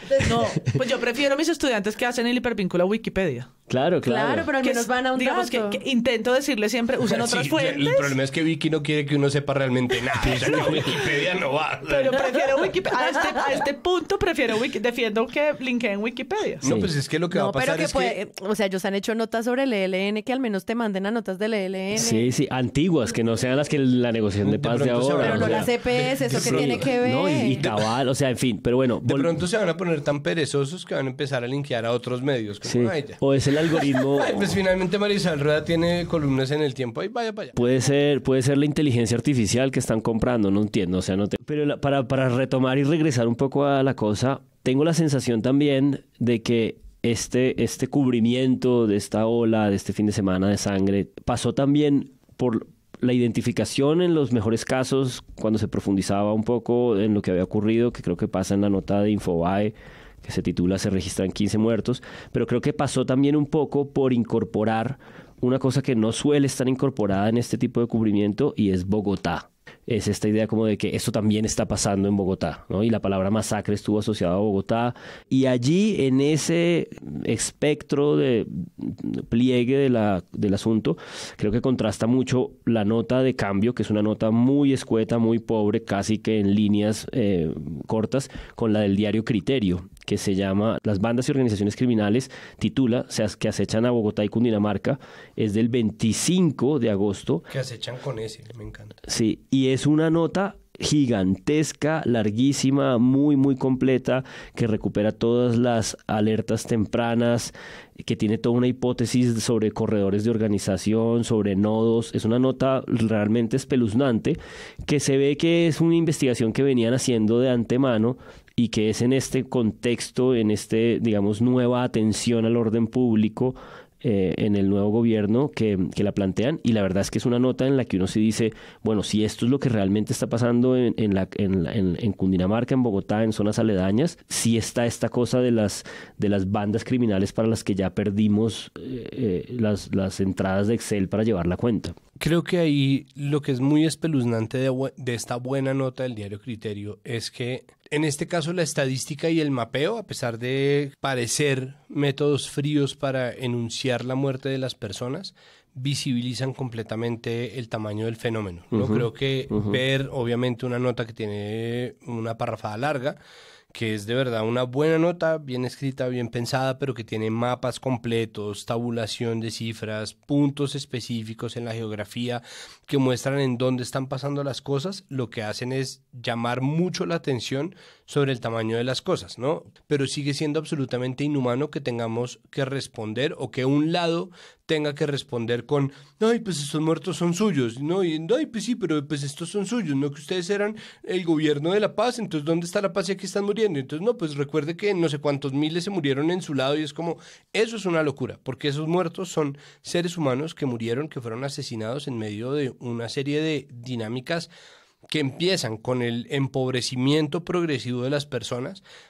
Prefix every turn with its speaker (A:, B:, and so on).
A: No, pues yo prefiero a mis estudiantes que hacen el hipervínculo a Wikipedia.
B: claro, claro.
C: Claro, pero al
A: Que
C: menos van a un
A: digamos que,
C: dato.
A: que intento decirles siempre, usen otras
D: Sí,
A: fuentes.
D: El problema es que Vicky no quiere que uno sepa realmente nada. O sea, que Wikipedia no va.
A: Pero prefiero Wikipedia. A este, a este punto prefiero Wiki, defiendo que linkeen Wikipedia.
D: No, pues es que lo que va
C: No,
D: a pasar
C: pero que
D: es
C: puede, o sea, ellos han hecho notas sobre el ELN que al menos te manden a notas del ELN.
B: Sí, sí, antiguas, que no sean las que la negociación de paz de, ahora.
C: Pero no
B: o sea.
C: las EPS, eso
D: de
C: que tiene que que ver.
B: No, y, y cabal, o sea, en fin, pero bueno.
D: De pronto se van a poner tan perezosos que van a empezar a linkear a otros medios. Como,
B: Sí. O es el algoritmo.
D: Ay, pues finalmente Marisol Rueda tiene columnas en el tiempo. Ahí vaya para allá.
B: Puede ser, puede ser la inteligencia artificial que están comprando, no entiendo, o sea, no te- Pero la- para, para retomar y regresar un poco a la cosa, tengo la sensación también de que este, este cubrimiento de esta ola, de este fin de semana de sangre, pasó también por la identificación en los mejores casos, cuando se profundizaba un poco en lo que había ocurrido, que creo que pasa en la nota de Infobae, que se titula Se registran 15 muertos, pero creo que pasó también un poco por incorporar una cosa que no suele estar incorporada en este tipo de cubrimiento y es Bogotá. Es esta idea como de que esto también está pasando en Bogotá, ¿no? Y la palabra masacre estuvo asociada a Bogotá. Y allí, en ese espectro de pliegue de la, del asunto, creo que contrasta mucho la nota de cambio, que es una nota muy escueta, muy pobre, casi que en líneas eh, cortas, con la del diario Criterio, que se llama Las bandas y organizaciones criminales, titula, que acechan a Bogotá y Cundinamarca, es del 25 de agosto,
D: Que acechan con ese, me encanta.
B: Sí, y es una nota gigantesca, larguísima, muy, muy completa, que recupera todas las alertas tempranas, que tiene toda una hipótesis sobre corredores de organización, sobre nodos. Es una nota realmente espeluznante, que se ve que es una investigación que venían haciendo de antemano y que es en este contexto, en este, digamos, nueva atención al orden público, eh, en el nuevo gobierno que, que la plantean y la verdad es que es una nota en la que uno se dice, bueno, si esto es lo que realmente está pasando en, en, la, en, en- en Cundinamarca, en Bogotá, en zonas aledañas, si está esta cosa de las, de las bandas criminales para las que ya perdimos eh, eh, las, las entradas de Excel para llevar la cuenta.
D: Creo que ahí lo que es muy espeluznante de, de esta buena nota del diario Criterio es que en este caso la estadística y el mapeo, a pesar de parecer métodos fríos para enunciar la muerte de las personas, visibilizan completamente el tamaño del fenómeno. No creo que ver obviamente una nota que tiene una parrafada larga que es de verdad una buena nota, bien escrita, bien pensada, pero que tiene mapas completos, tabulación de cifras, puntos específicos en la geografía que muestran en dónde están pasando las cosas, lo que hacen es llamar mucho la atención sobre el tamaño de las cosas, ¿no? Pero sigue siendo absolutamente inhumano que tengamos que responder o que un lado tenga que responder con, ay, pues estos muertos son suyos, ¿no? Y, ay, pues sí, pero pues estos son suyos, ¿no? Que ustedes eran el gobierno de la paz, entonces ¿dónde está la paz y aquí están muriendo? Entonces, no, pues recuerde que no sé cuántos miles se murieron en su lado y es como, eso es una locura, porque esos muertos son seres humanos que murieron, que fueron asesinados en medio de una serie de dinámicas que empiezan con el empobrecimiento progresivo de las personas